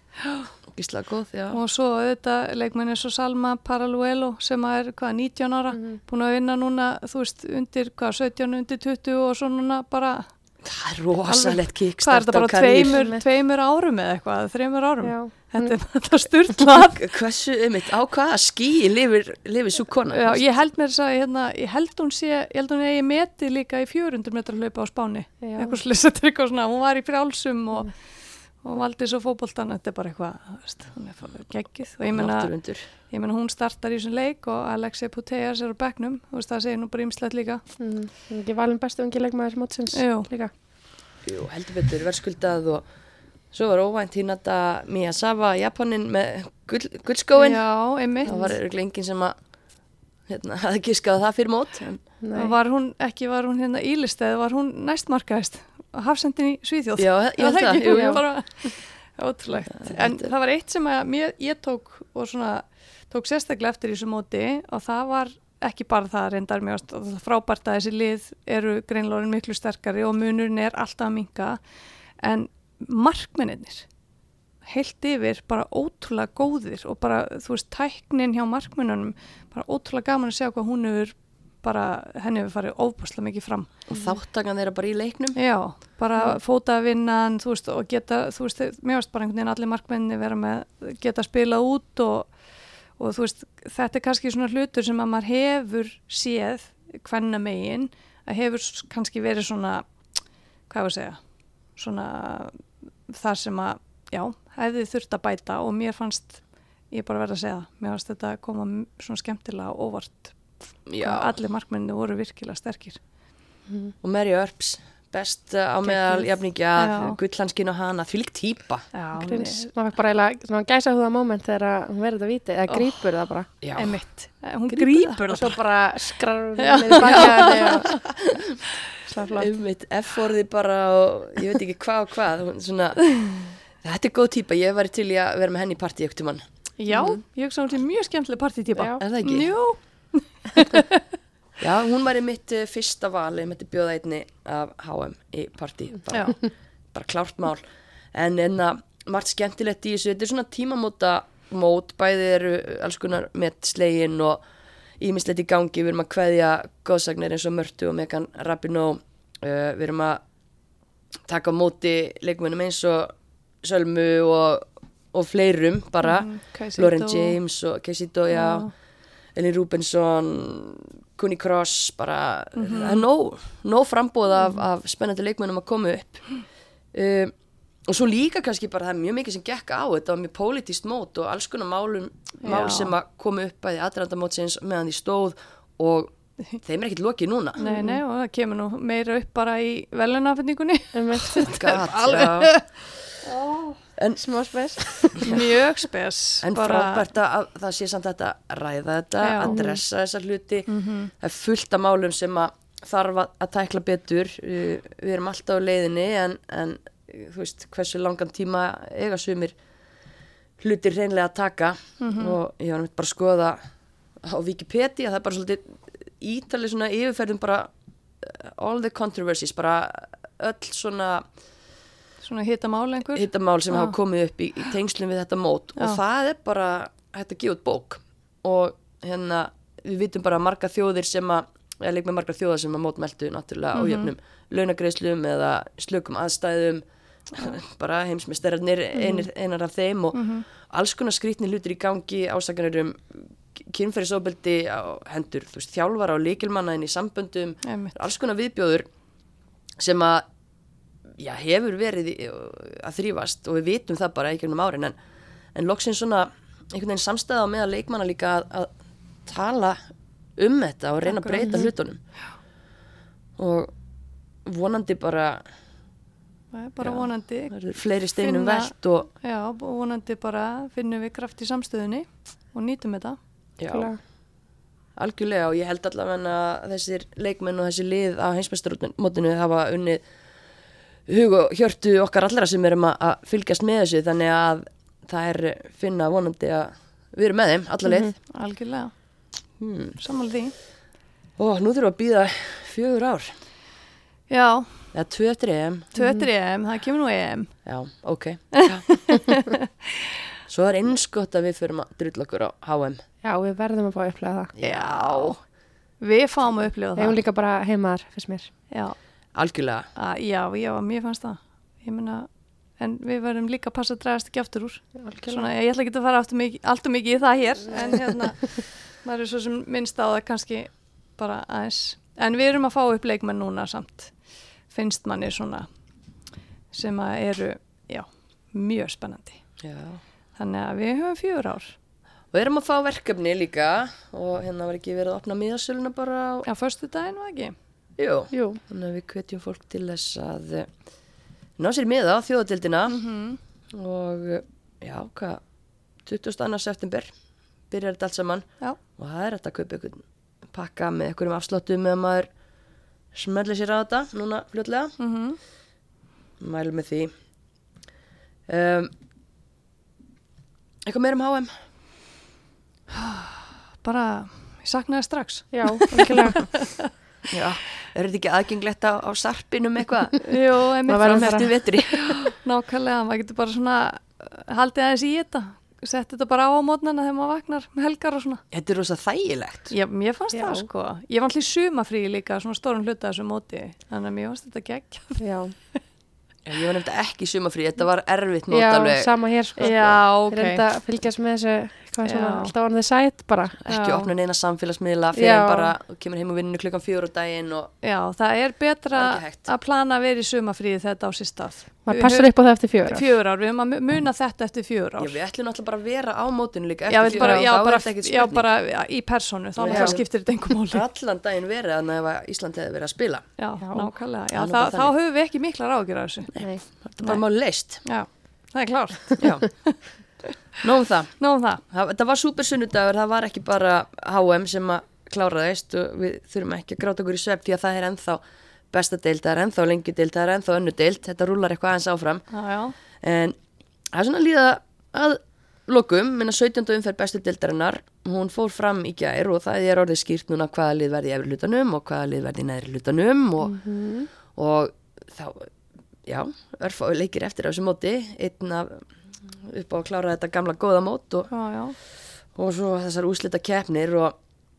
Gísla góð, já. og svo auðvitað leikmenn eins og Salma Paraluelo sem er hvað 19 ára búin að vinna núna þú veist undir hvað 17 undir 20 og svo núna bara Það er rosalegt hvað er kickstart þetta bara á karriér. tveimur, tveimur árum eða eitthvað, þreimur árum? Já. þetta er bara styrlað Hversu, einmitt, á hvaða skíi lifir, lifir svo kona? Já, ég held mér þess að hérna, ég held hún sé, ég held hún eigi meti líka í 400 metra hlaupa á Spáni. Eitthvað slið, þetta er eitthvað svona, hún var í frjálsum og, og valdi svo fótboltan þetta er bara eitthvað, er geggið og ég meina, Náttúrundur. ég meina hún startar í þessum leik og Alexei Puteas er á bekknum, þú veist, það segir nú bara ymslega líka Mm. Er Ekki valin bestu ungi leikmaður mótsins Jú. líka. Jú, heldur betur, verðskuldað og svo var óvænt hinn að Miyazawa, Japanin með gull, gullskóin. Já, einmitt Það var enginn sem að hérna, hafði giskað það fyrir mót. En, og var hún, ekki var hún hérna ílisteð var hún næstmarkaðist hafsendin í Svíþjóð. Já, ég held það. Jú, jú. bara, ótrúlegt. En það var eitt sem að mér, ég tók og svona, tók sérstaklega eftir í þessu móti og það var ekki bara það reyndar mjög er frábært að þessi lið eru greinlórin miklu sterkari og munurinn er alltaf að minka en markmennir heilt yfir bara ótrúlega góðir og bara þú veist tæknin hjá markmennunum bara ótrúlega gaman að sjá hvað hún hefur bara henni hefur farið óbúslega mikið fram. Og þáttakan þeirra bara í leiknum. Já, bara fótavinnan, þú veist, og geta, þú veist, mér varst bara einhvern veginn allir markmenni vera með, geta spilað út og, og þú veist, þetta er kannski svona hlutur sem að maður hefur séð hvenna megin, að hefur kannski verið svona, hvað var að segja, svona þar sem að, já, hefði þurft að bæta og mér fannst, ég bara verið að segja mér fannst þetta að koma svona skemmtilega óvart, allir markmenni voru virkilega sterkir. Og Mary Earps, best uh, á meðal jafningja, Já. gullhanskinn og hana, því lík típa. Já, Grins. Maður fekk bara eiginlega gæsa húða moment þegar að hún verður þetta víti eða Oh. grípur það bara. Já. Emitt, hún Grípur grípur Og svo bara skrar hún Já. niður bakið á henni og slá flott. Einmitt, F-orði bara og ég veit ekki hvað og hvað. Svona, þetta er góð típa, ég væri til í að vera með henni í partí ekkert um hann. Já, ég hugsa hún til mjög skemmtileg partítýpa. Já. Er það ekki? Jú, Já, hún var í mitt uh, fyrsta val, ég myndi bjóða einni af HM í partí, bara, bara klárt mál. En enna, margt skemmtilegt í þessu, þetta er svona tímamóta mót, bæði eru alls konar með slegin og ímislegt í gangi, við erum að kveðja góðsagnir eins og Mörtu og Megan Rapinoe, uh, við erum að taka á móti leikmennum eins og Sölmu og, og fleirum bara, Kaisito. Lauren James og Keisito, já. Elin Rúbensson, Kunni Kross, bara, það er nóg, nóg frambóð af, af spennandi leikmennum að koma upp. Um, og svo líka kannski bara það er mjög mikið sem gekk á þetta var mjög pólitíst mót og alls konar málum, mál sem að komu upp að því aðrandamótsins meðan því stóð og þeim er ekkert lokið núna. Nei, nei, og það kemur nú meira upp bara í velunafendingunni. Gat, já. En, smá spes. Mjög spes. en frábært að að það sé samt þetta ræða þetta, Já. að dressa þessar hluti. Það er fullt af málum sem að þarf að, tækla betur. Uh, við erum alltaf á leiðinni en, en þú veist hversu langan tíma eiga sumir hlutir reynlega að taka. Og ég var nefnt bara að skoða á Wikipedia, það er bara svolítið ítalið svona yfirferðum bara uh, all the controversies, bara öll svona Svona hitta mál einhver. hittamál sem hafa komið upp í, í tengslum við þetta mót og Já. það er bara hægt að gefa út bók og hérna við vitum bara marga þjóðir sem að eða leik með marga þjóðar sem að mótmeltu náttúrulega Mhm. á jöfnum launagreislum eða slökum aðstæðum bara heimsmeistararnir Mhm. einir, einar af þeim og alls konar skrýtni hlutir í gangi ásakanir um kynferðisóbeldi á hendur þú veist, þjálfara og líkilmanna inn í samböndum Einmitt. alls konar viðbjóður sem að já, hefur verið að þrýfast og við vitum það bara í gegnum árin en, en loksins svona einhvern veginn samstæða á meða leikmanna líka að, að tala um þetta og reyna að breyta hlutunum og vonandi bara er bara Já. vonandi. fleiri steinum Finna- velt og og vonandi bara finnum við kraft í samstöðunni og nýtum þetta. já, algjörlega og ég held allavega að þessir leikmenn og þessi lið á heimsmeistarmótinu hafa unnið hug og hjörtu okkar allra sem erum að, að fylgjast með þessu þannig að það er finna vonandi að við erum með þeim alla leið Algjörlega. hmm. Samanlega því. og nú þurfum við að býða fjögur ár Já, eða tvö eftir EM tvö eftir EM, það kemur nú EM. já, ok svo er einskott að við förum að drulla okkur á HM Já, við verðum að fá að upplega það. Já. Við fáum að upplifa Við það. hefum líka bara heimaðar, fyrst mér. Já, algjörlega að, já, já, mér fannst það. Ég meina, en við verðum líka að passa að dragast ekki aftur úr. Svona, ég ætla ekki að fara allt og mikið í það hér, en hérna, maður er svo sem minnst á það kannski bara aðeins. En við erum að fá upp leikmenn núna samt, finnst manni svona, sem að eru, já, mjög spennandi. já. Þannig að við höfum fjögur ár. og erum að fá verkefni líka og hérna var ekki verið að opna miðasöluna bara á Já, förstu daginn var ekki? Jú. Jú. Þannig að við hvetjum fólk til þess að eh, ná sér miða á þjóðatildina Mm og eh, já, hvað, 22. september byrjar þetta allt saman Já. og það er þetta að kaupa einhvern pakka með einhverjum afsláttum með maður smelli sér á þetta núna fljótlega, Mm mælum með því um, eitthvað meir um HM Bara, ég saknaði strax. Já, algjörlega. já, er þetta ekki aðgengilegt á, á sarpinum eitthvað einmitt. Maður verður fram að eftir vetri Nákvæmlega, maður getur bara svona uh, haldið aðeins í þetta. Sett þetta bara á á mótnana þegar maður vaknar með helgar og svona. þetta er rosa þægilegt Já, mér fannst Já. það sko. Ég var allir sumafrí líka, svona stóran hluta af þessu móti. Þannig að mér fannst þetta gegg. Já, Já, ég var nefndi ekki sumafrí, þetta var erfitt mót Já alveg, sama hér sko. Já, Ég reynda að fylgjast með þessu, hvað svona, Já. alltaf on the side bara. ekki Já. opna neina samfélagsmiðla fyrir Já. bara, þú kemur heim og vinnur klukkan fjóru á daginn og Já, það er betra Það að plana að vera í sumafríði þetta á sér stað. Maður passar upp á það eftir fjögur. ár. Fjögur ár, við höfum að mu- muna þetta eftir fjögur ár. já, við ætlum náttúrulega bara að vera á mótinu líka já, eftir já, ár, þá bara, er þetta ekkert já, spurning bara já, í personu, þá Já. skiptir þetta einhver máli. allan daginn verið að Ísland hefði verið að spila Já, Já. nákvæmlega. Já, Það þá, höfum við ekki miklar ágjur af þessu. Nei. þetta er bara máli leist Já, það er klárt. nóðum það Nóðum það. það, það var súper sunnudagur, það var ekki bara HM sem að kláraðist og við þurfum ekki að gráta okkur í svepp því að það er ennþá besta deild, það er ennþá lengi deild, það er ennþá önnu deild, þetta rúlar eitthvað aðeins áfram Já, já. en það er svona að líða að lokum, minna 17. umferð bestu deildarinnar, hún fór fram í gær og það er orðið skýrt núna hvaða lið verði í efri hlutanum og hvaða lið verði í neðri hlutanum og, og þá já, örfáu leikir eftir á þessu móti einn af upp á að klára þetta gamla góða mót og, Já, já. og svo þessar úslita keppnir og